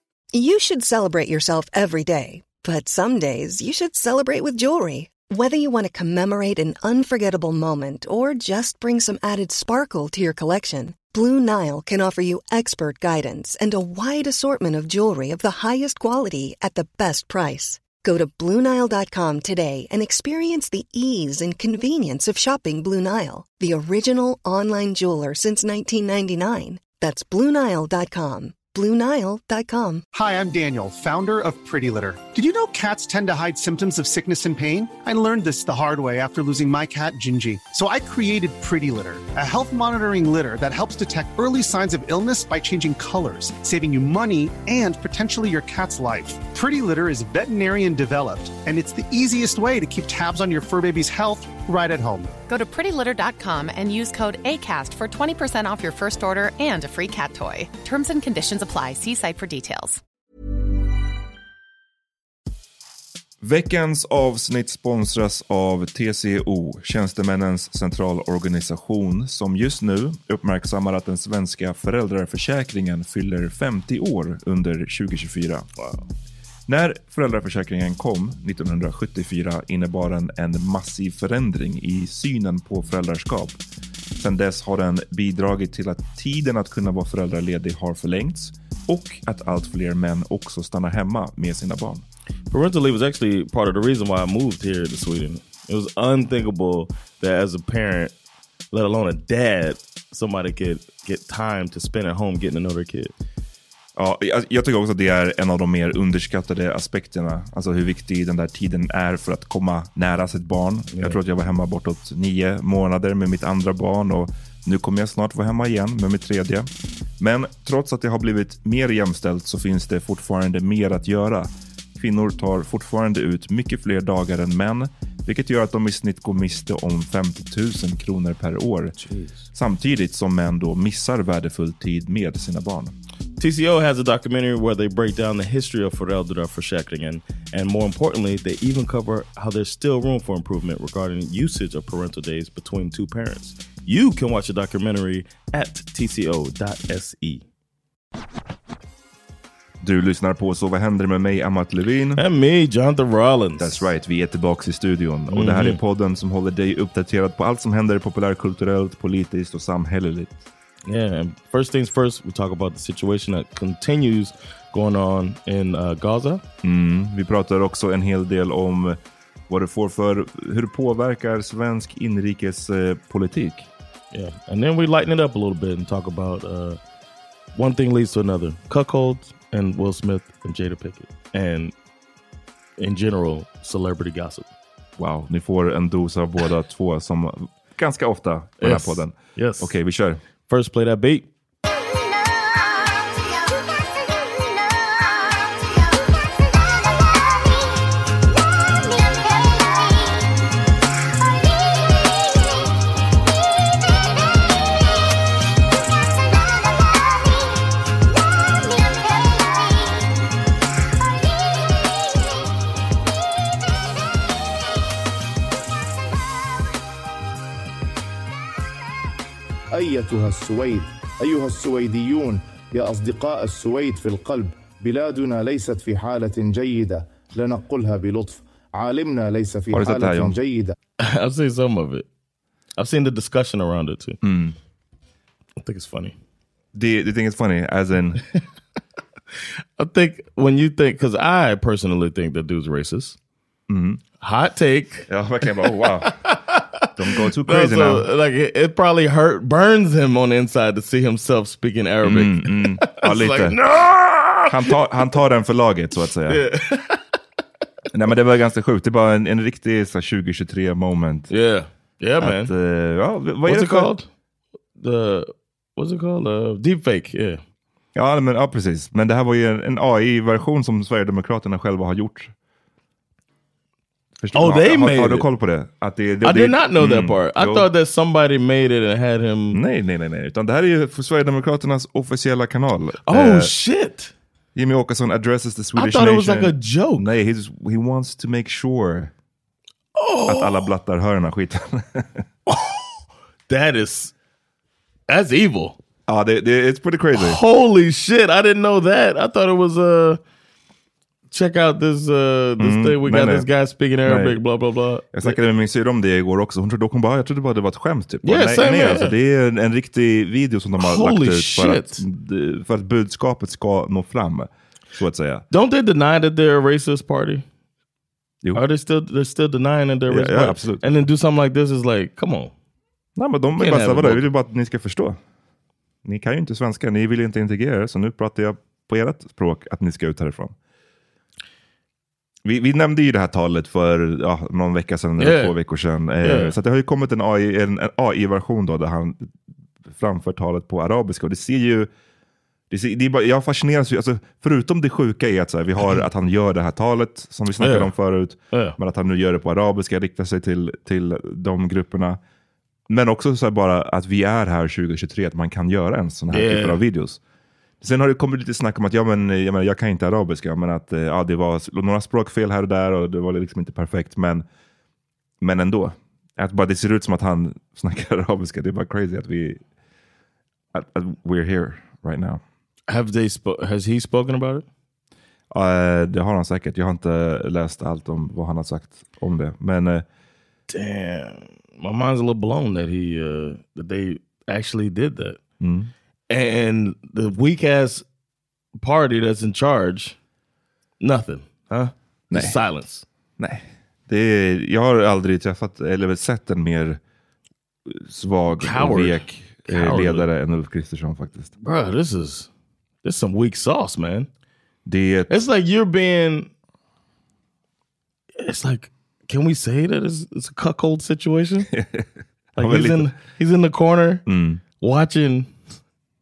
You should celebrate yourself every day, but some days you should celebrate with jewelry. Whether you want to commemorate an unforgettable moment or just bring some added sparkle to your collection, Blue Nile can offer you expert guidance and a wide assortment of jewelry of the highest quality at the best price. Go to BlueNile.com today and experience the ease and convenience of shopping Blue Nile, the original online jeweler since 1999. That's BlueNile.com. BlueNile.com. Hi, I'm Daniel, founder of Pretty Litter. Did you know cats tend to hide symptoms of sickness and pain? I learned this the hard way after losing my cat, Gingy. So I created Pretty Litter, a health monitoring litter that helps detect early signs of illness by changing colors, saving you money and potentially your cat's life. Pretty Litter is veterinarian developed, and it's the easiest way to keep tabs on your fur baby's health right at home. Go to prettylitter.com and use code ACAST for 20% off your first order and a free cat toy. Terms and conditions apply. See site for details. Veckans avsnitt sponsras av TCO, Tjänstemännens centralorganisation, som just nu uppmärksammar att den svenska föräldraförsäkringen fyller 50 år under 2024. När föräldraförsäkringen kom 1974 innebar den en massiv förändring i synen på föräldraskap. Sedan dess har den bidragit till att tiden att kunna vara föräldraledig har förlängts och att allt fler män också stannar hemma med sina barn. Parental leave was actually part of the reason why I moved here to Sweden. It was unthinkable that as a parent, let alone a dad, somebody could get time to spend at home getting to know their kid. Ja, jag, tycker också att det är en av de mer underskattade aspekterna. Alltså hur viktig den där tiden är för att komma nära sitt barn. Jag tror att jag var hemma bortåt nio månader med mitt andra barn och nu kommer jag snart vara hemma igen med mitt tredje. Men trots att det har blivit mer jämställt så finns det fortfarande mer att göra. Kvinnor tar fortfarande ut mycket fler dagar än män, vilket gör att de i snitt går miste om 50 000 kronor per år. Samtidigt som män då missar värdefull tid med sina barn. TCO has a documentary where they break down the history of föräldraförsäkringen and and more importantly, they even cover how there's still room for improvement regarding usage of parental days between two parents. You can watch the documentary at tco.se. Du lyssnar på Så vad händer med mig, Amat Levin? And me, Jonathan Rollins. That's right, vi är tillbaka i studion. Och det här är mhm. podden som håller dig uppdaterad på allt som händer populärkulturellt, politiskt och samhälleligt. Yeah, first things first, we talk about the situation that continues going on in uh, Gaza. Mm, vi pratar också en hel del om vad det får för, hur det påverkar svensk inrikespolitik. Yeah, and then we lighten it up a little bit and talk about uh, one thing leads to another: cuckolds and Will Smith and Jada Pickett, and in general, celebrity gossip. Wow, ni får en dos av båda två som ganska ofta på den Yes. här podden. Yes. Okej, vi kör. First, play that beat. أيتها السويد أيها السويديون يا أصدقاء السويد في القلب بلادنا ليست في حالة جيدة لنقلها بلطف عالمنا ليس في John? جيدة I've seen some of it. I've seen the discussion around it too. I think it's funny. Do you, do you think it's funny? As in, I think when you think, because I personally think that dude's racist. Hot take. verkligen bara, oh, wow. Don't go too No, crazy so, now. like it, it probably hurt, burns him on the inside to see himself speaking Arabic. Ja, It's lite. like, no! Han tar, han tar den för laget så att säga. Nej men det var ganska sjukt. Det var en, en riktig så här, 2023 moment. Yeah, yeah, man. Att, eh, ja, vad är what's it called? The what's it called? Uh, deep fake. Yeah. Ja, men, ja, precis. Men det här var ju en, en AI-version som Sverigedemokraterna själva har gjort. Förstår, Oh, they har, made har, har du it. koll på det? Att det, det I det, did not know that mm, part. I jo. thought that somebody made it and had him. Nej, nej, nej, nej. Utan det här är ju för Sverigedemokraternas officiella kanal. Oh Eh, shit! Jimmy Åkesson addresses the I Swedish thought it nation. was like a joke. Nej, he, just, he wants to make sure att alla blattar hör den här skiten. That is, that's evil. ja, det, det, it's pretty crazy. Holy shit! I didn't know that. I thought it was uh check out this uh this Mm, thing we nej, got nej. this guy speaking Nej. Arabic, blah blah blah. Jag snackade med min syrra om det igår också. Hon trodde, hon bara, jag trodde bara det var ett skämt. Typ. Yeah, nej, nej, alltså, det är en, en riktig video som de har Holy lagt ut för att, för att budskapet ska nå fram. Så att säga. Don't they deny that they're a racist party? Jo. Are they still they're still denying that they're a Yeah, racist yeah, party? absolutely. And then do something like this is like, come on. Nej, men de är bara, have så, it vadå, jag vill bara att ni ska förstå. Ni kan ju inte svenska, ni vill inte integrera er, så nu pratar jag på ert språk att ni ska ut härifrån. Vi, vi nämnde ju det här talet för ja, någon vecka sedan, eller Yeah. två veckor sedan. Eh, Yeah. Så det har ju kommit en AI en, en AI-version då, där han framför talet på arabiska. Och det ser ju... Det ser, det är bara, jag fascineras ju, alltså, förutom det sjuka är att, så här, vi har, att han gör det här talet som vi snackade Yeah. om förut, men att han nu gör det på arabiska, riktar sig till, till de grupperna. Men också så bara att vi är här 2023, att man kan göra en sån här Yeah. typ av videos. Sen har det kommit lite snack om att ja, men, jag, menar, jag kan inte arabiska, men att eh, ja, det var några språkfel här och där och det var liksom inte perfekt. Men, men ändå, att bara det ser ut som att han snackar arabiska. Det är bara crazy att vi att, att we're here right now. Have they has he spoken about it? Eh, det har han säkert. Jag har inte läst allt om vad han har sagt om det. Men eh, Damn. My mind's a little blown that he uh that they actually did that. mm. And the weak ass party that's in charge, nothing, huh? Just silence. Nej, det är, jag har aldrig träffat eller sett en mer svag och Coward. vek eh, Coward. ledare än Ulf Kristersson faktiskt. Bro, this is this is some weak sauce, man. Det är, It's like you're being. It's like, can we say that it's, it's a cuckold situation? like he's in he's in the corner mm, watching